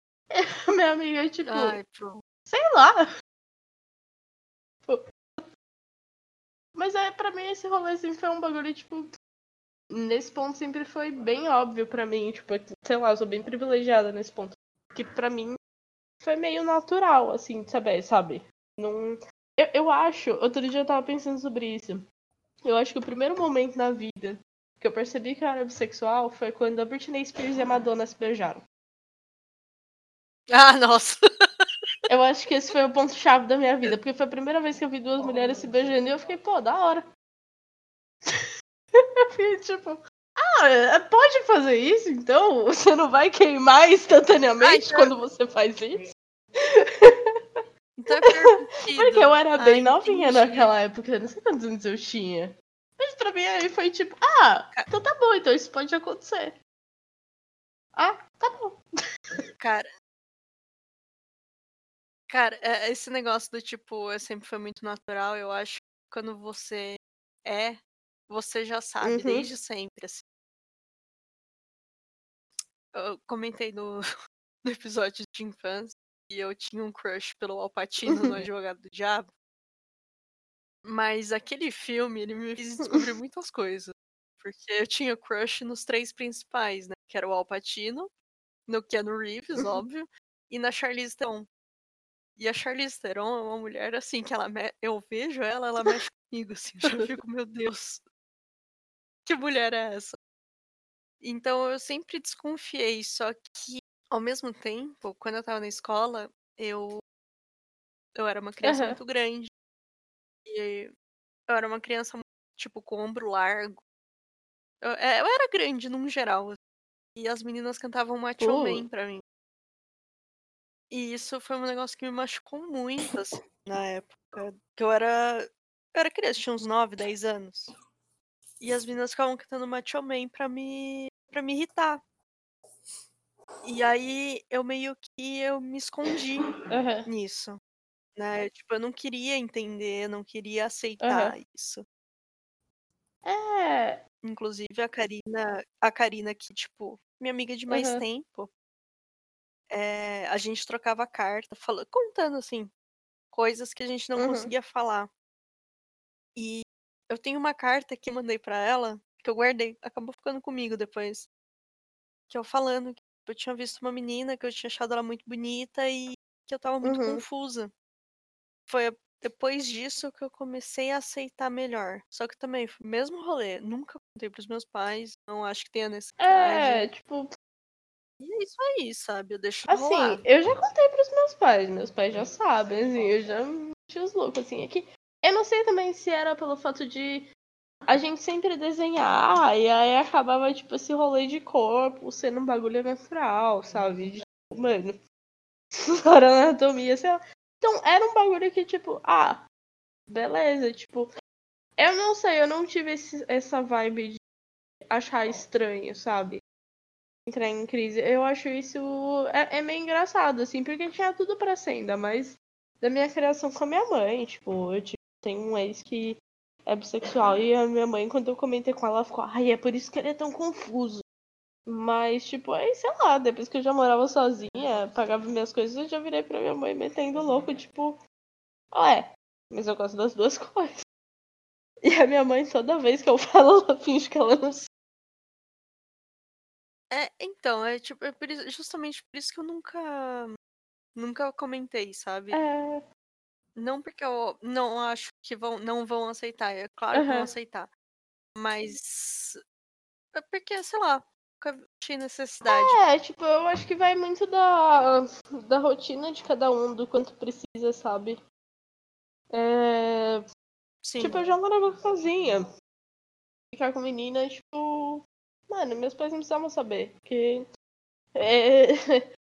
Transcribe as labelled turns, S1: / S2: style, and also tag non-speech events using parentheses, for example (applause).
S1: (laughs) Minha amiga, tipo,
S2: Ai, pronto.
S1: sei lá. Mas é, pra mim esse rolê sempre foi um bagulho, tipo. Nesse ponto sempre foi bem óbvio pra mim. Tipo, sei lá, eu sou bem privilegiada nesse ponto. Que pra mim foi meio natural, assim, de saber, sabe? Não. Eu, eu acho, outro dia eu tava pensando sobre isso. Eu acho que o primeiro momento na vida que eu percebi que eu era bissexual foi quando a Britney Spears e a Madonna se beijaram.
S2: Ah, nossa.
S1: Eu acho que esse foi o ponto-chave da minha vida, porque foi a primeira vez que eu vi duas mulheres se beijando e eu fiquei, pô, da hora. (laughs) Eu fiquei tipo, ah, pode fazer isso então? Você não vai queimar instantaneamente
S2: Ai,
S1: quando você faz isso?
S2: Então é permitido. (laughs)
S1: Porque eu era bem
S2: Ai,
S1: novinha
S2: entendi.
S1: naquela época, não sei quantos anos eu tinha. Pra mim aí foi tipo, ah, então tá bom, então isso pode acontecer. Ah, tá bom.
S2: Cara. Cara, é- esse negócio do tipo, sempre foi muito natural, eu acho que quando você é, você já sabe
S1: Uhum.
S2: desde sempre, assim. Eu comentei no, (laughs) no episódio de infância e eu tinha um crush pelo Alpatino no (laughs) Advogado do Diabo. Mas aquele filme, ele me fez descobrir (laughs) muitas coisas. Porque eu tinha crush nos três principais, né? Que era o Alpatino, no Keanu Reeves, (laughs) óbvio, e na Charlize Theron. E a Charlize Theron é uma mulher, assim, que ela me... eu vejo ela, ela mexe (laughs) comigo, assim, eu fico, meu Deus, que mulher é essa? Então eu sempre desconfiei, só que ao mesmo tempo, quando eu tava na escola, eu eu era uma criança
S1: Aham.
S2: muito grande. E eu era uma criança, tipo, com ombro largo. Eu, é, eu era grande num geral. E as meninas cantavam Macho
S1: Uh.
S2: Man pra mim. E isso foi um negócio que me machucou muito, assim, (coughs) na época. Que eu era. Eu era criança, tinha uns 9, 10 anos. E as meninas ficavam cantando Macho Man pra me. pra me irritar. E aí eu meio que eu me escondi
S1: Aham.
S2: nisso. Né? Tipo, eu não queria entender, não queria aceitar isso.
S1: É.
S2: Inclusive a Karina, a Karina que, tipo, minha amiga de mais
S1: Aham.
S2: tempo, é, a gente trocava carta, fala, contando assim, coisas que a gente não
S1: Uhum.
S2: conseguia falar. E eu tenho uma carta que eu mandei pra ela, que eu guardei, acabou ficando comigo depois. Que eu falando que eu tinha visto uma menina, que eu tinha achado ela muito bonita e que eu tava muito
S1: Uhum.
S2: confusa. Foi depois disso que eu comecei a aceitar melhor. Só que também, mesmo rolê. Nunca contei pros meus pais, não acho que tenha necessidade.
S1: É, tipo,
S2: E é isso aí, sabe? Eu deixo
S1: assim,
S2: rolar.
S1: eu já contei pros meus pais, meus pais já sabem, assim, eu já meti os loucos, assim, é que eu não sei também se era pelo fato de a gente sempre desenhar, e aí acabava, tipo, esse rolê de corpo sendo um bagulho natural, sabe? De, tipo, mano, (laughs) anatomia, sei lá. Então, era um bagulho que, tipo, ah, beleza, tipo, eu não sei, eu não tive esse- essa vibe de achar estranho, sabe? Entrar em crise. Eu acho isso é, é meio engraçado, assim, porque tinha tudo pra ser, ainda mais da minha criação com a minha mãe. Tipo, eu tipo, tenho um ex que é bissexual e a minha mãe, quando eu comentei com ela, ela ficou, ai, é por isso que ele é tão confuso. Mas, tipo, aí, sei lá, depois que eu já morava sozinha, pagava minhas coisas, eu já virei pra minha mãe metendo louco, tipo, ué, mas eu gosto das duas (laughs) coisas. E a minha mãe, toda vez que eu (laughs) falo, ela finge que ela não sabe.
S2: É, então, é tipo, é por isso- justamente por isso que eu nunca. Nunca comentei, sabe?
S1: É,
S2: Não porque eu não acho que vão, não vão aceitar. É claro que vão aceitar. Mas. É porque, sei lá, nunca achei necessidade.
S1: É, tipo, eu acho que vai muito da, da rotina de cada um, do quanto precisa, sabe? É,
S2: Sim.
S1: tipo, eu já morava sozinha. Ficar com menina, tipo. Mano, meus pais não precisavam saber. Porque. É, (laughs)